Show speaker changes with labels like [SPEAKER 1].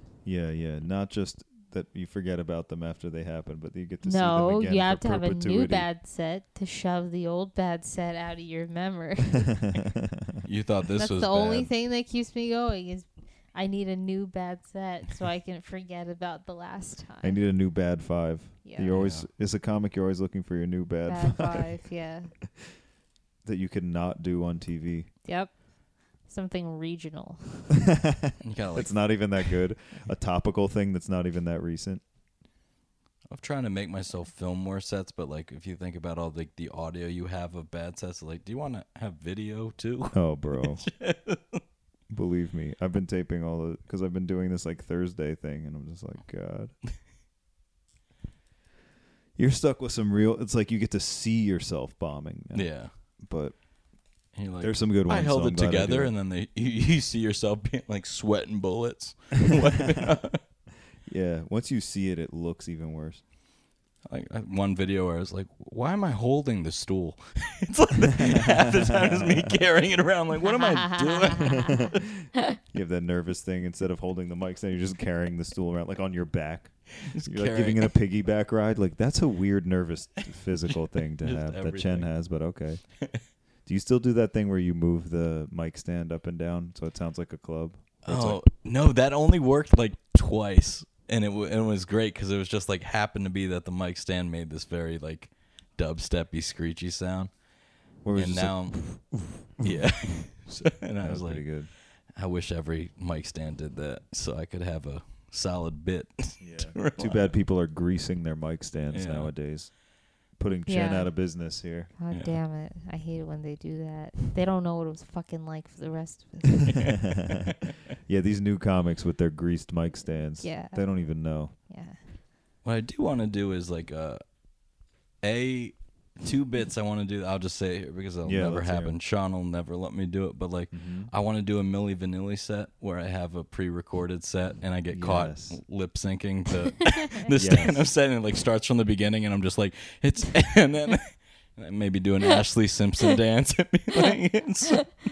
[SPEAKER 1] Yeah, yeah, not just that you forget about them after they happen, but you get to see them
[SPEAKER 2] No,
[SPEAKER 1] again
[SPEAKER 2] you
[SPEAKER 1] for
[SPEAKER 2] have to have a
[SPEAKER 1] perpetuity.
[SPEAKER 2] new bad set to shove the old bad set out of your memory.
[SPEAKER 3] You thought this
[SPEAKER 2] That's
[SPEAKER 3] was
[SPEAKER 2] the only
[SPEAKER 3] bad.
[SPEAKER 2] thing that keeps me going is I need a new bad set so I can forget about the last time.
[SPEAKER 1] I need a new bad five.
[SPEAKER 2] Yeah.
[SPEAKER 1] You're always it's a comic. You're always looking for your new bad,
[SPEAKER 2] bad
[SPEAKER 1] five
[SPEAKER 2] five, yeah.
[SPEAKER 1] that you can not do on TV.
[SPEAKER 2] Yep. Something regional.
[SPEAKER 3] You gotta, like,
[SPEAKER 1] It's not even that good. a topical thing that's not even that recent.
[SPEAKER 3] I'm trying to make myself film more sets, but like if you think about all like the audio you have of bad sets, like do you want to have video too?
[SPEAKER 1] Oh, bro. Believe me, I've been taping all the because I've been doing this like Thursday thing, and I'm just like, God. You're stuck with some real. It's like you get to see yourself bombing. Now,
[SPEAKER 3] Yeah.
[SPEAKER 1] but
[SPEAKER 3] And you're like,
[SPEAKER 1] there's some good ones.
[SPEAKER 3] I held
[SPEAKER 1] so I'm
[SPEAKER 3] it
[SPEAKER 1] glad I do
[SPEAKER 3] together,
[SPEAKER 1] it.
[SPEAKER 3] and then they you, you see yourself being like sweating bullets.
[SPEAKER 1] yeah, once you see it, it looks even worse.
[SPEAKER 3] Like I- one video where I was like, "Why am I holding the stool?" it's like half the time is me carrying it around. Like, what am I doing?
[SPEAKER 1] You have that nervous thing instead of holding the mics, then you're just carrying the stool around like on your back. You're like
[SPEAKER 3] carrying-
[SPEAKER 1] giving it a piggyback ride. Like that's a weird nervous physical thing to
[SPEAKER 3] Just
[SPEAKER 1] have that
[SPEAKER 3] everything.
[SPEAKER 1] Chen has, but okay. Do you still do that thing where you move the mic stand up and down so it sounds like a club? Where it's
[SPEAKER 3] Oh
[SPEAKER 1] like-
[SPEAKER 3] no, that only worked like twice, and it w- it was great because it was just like happened to be that the mic stand made this very like dubsteppy screechy sound,
[SPEAKER 1] where it was
[SPEAKER 3] and
[SPEAKER 1] just like-
[SPEAKER 3] now yeah, So- and I
[SPEAKER 1] that
[SPEAKER 3] was
[SPEAKER 1] was
[SPEAKER 3] like,
[SPEAKER 1] pretty good.
[SPEAKER 3] I wish every mic stand did that so I could have a solid bit. Yeah.
[SPEAKER 1] Too bad people are greasing their mic stands
[SPEAKER 3] Yeah.
[SPEAKER 1] nowadays, putting Chen
[SPEAKER 2] Yeah.
[SPEAKER 1] out of business here.
[SPEAKER 2] God
[SPEAKER 3] Yeah.
[SPEAKER 2] damn it. I hate it when they do that. They don't know what it was fucking like for the rest of us.
[SPEAKER 1] Yeah, these new comics with their greased mic stands.
[SPEAKER 2] Yeah.
[SPEAKER 1] They don't even know.
[SPEAKER 2] yeah.
[SPEAKER 3] What I do want to do is like uh, a two bits I want to do. I'll just say it here because it'll
[SPEAKER 1] Yeah,
[SPEAKER 3] never
[SPEAKER 1] let's hear
[SPEAKER 3] happen.
[SPEAKER 1] it. Mm-hmm.
[SPEAKER 3] Sean will never let me do it. But like, I want to do a Milli Vanilli set where I have a pre-recorded set and I get caught
[SPEAKER 1] Yes.
[SPEAKER 3] lip syncing to the stand-up set and it like starts from the beginning and I'm just like it's and then. and I Maybe do an Ashley Simpson dance and be like, it's-